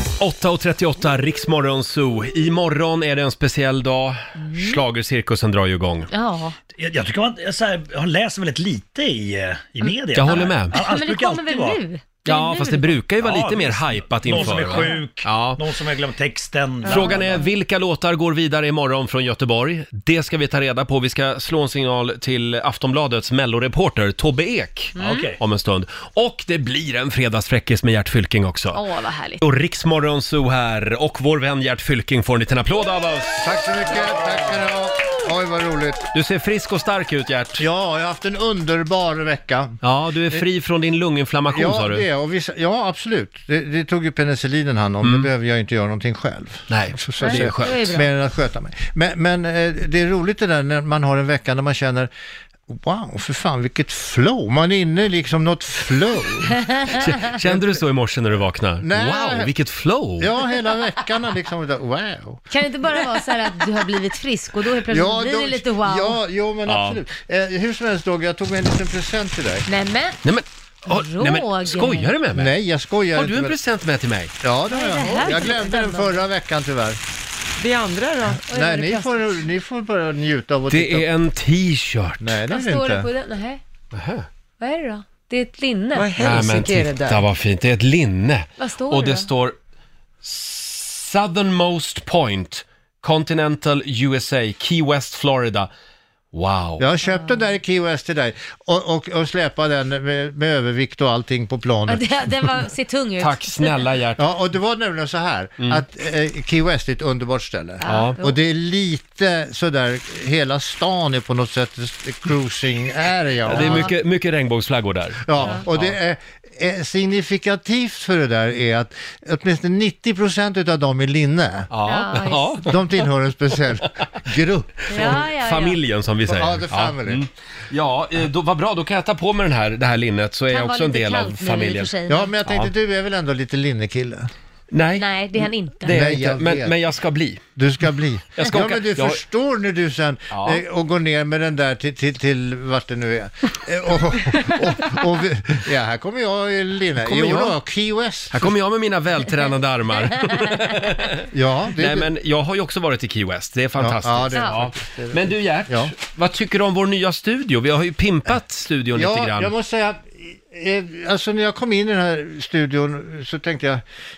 8.38, Riksmorgon Zoo. Imorgon är det en speciell dag. Schlagercirkusen drar ju igång. Ja. Jag, jag tycker man, jag, så här, jag läser väldigt lite i, eh, i Mm. media. Jag håller med. Allt Men det brukar kommer alltid väl vara- nu? Ja, fast det brukar ju vara Ja, lite visst. mer hypat inför. Någon som är va? sjuk, Ja. någon som har glömt texten. Frågan är vilka låtar går vidare imorgon från Göteborg? Det ska vi ta reda på. Vi ska slå en signal till Aftonbladets melloreporter Tobbe Ek Mm. Okej. om en stund. Och det blir en fredagsfräckis med Gert Fylking också. Åh, vad härligt. Och Riksmorgon Zoo här och vår vän Gert Fylking får en liten applåd av oss. Tack så mycket, tack ska ni ha. Oj, vad roligt. Du ser frisk och stark ut Gert. Ja, jag har haft en underbar vecka. Ja, du är fri från din lunginflammation Ja, sa du. det, och vissa, ja absolut. Det, det tog ju penicillinen hand om, det behöver jag inte göra någonting själv. Mm. Nej, så, det är säga. skönt. Det är bra. Mer än att sköta mig. Men, men eh, det är roligt det där när man har en vecka när man känner Wow, för fan vilket flow! Man är inne i liksom något flow. Kände du så i morse när du vaknade? Nej. Wow, vilket flow! Ja, hela veckan har liksom, wow. Kan det inte bara vara så här att du har blivit frisk och då helt plötsligt blir det då- lite wow? Ja, jo men Ja. absolut. Eh, hur som helst Roger, jag tog med en liten present till dig. Nej men, Nej men, åh, nej, Roger. men skojar du med mig? Nej, jag skojar Har inte du en med- present med till mig? Ja, det har Vad är det jag. här Jag för glömde den present då? förra veckan tyvärr. Vi andra då? Nej, ni får, ni får bara njuta av att Det titta. är en t-shirt. Nej, det vad är det står det inte. på den? Nähä, Nähä. vad är det då? Det är ett linne. Vad Nej, men titta vad fint, det är ett linne. Vad står Och det det då? står Southernmost Point, Continental USA, Key West, Florida. Wow. Jag köpte den där i Key West till dig och, och, och släpade den med, med övervikt och allting på Ja, planet. det, den var, ser tung ut. Tack snälla Gert. Mm. Ja, och det var nämligen så här att eh, Key West är ett underbart ställe. Ja. Och det är lite sådär, hela stan är på något sätt cruising area. Det är mycket, mycket regnbågsflaggor där. Ja, och det är, är signifikativt för det där är att åtminstone 90 procent av dem är linne. Ja. Ja, just De tillhör en speciell grupp. Ja, ja, ja. Familjen som vi säger. Ja, the family. Ja, mm. ja eh, då, vad bra, då kan jag ta på mig den här, det här linnet så är jag vara också en lite del av kallt nu i och för familjen. sig. Ja, men jag tänkte Ja. du är väl ändå lite linnekille? Nej, Nej, det är han inte. det är jag Nej, inte, jag men, vet. men jag ska bli. Du ska bli. Jag ska ja, åka- men du jag- förstår när du sen Ja. eh, och går ner med den där till, till, till vart det nu är. Eh, och, och, och, vi- ja, här kommer jag i linne. kommer Jo jag. då, Key West. Här kommer jag med mina vältränade armar. Ja, det Nej men jag har ju också varit i Key West, det är fantastiskt. Ja, ja, det är Ja. faktiskt- det är- Men du Gert, vad tycker du om vår nya studio? Vi har ju pimpat studion ja, lite grann. jag måste säga, eh, alltså när jag kom in i den här studion så tänkte jag,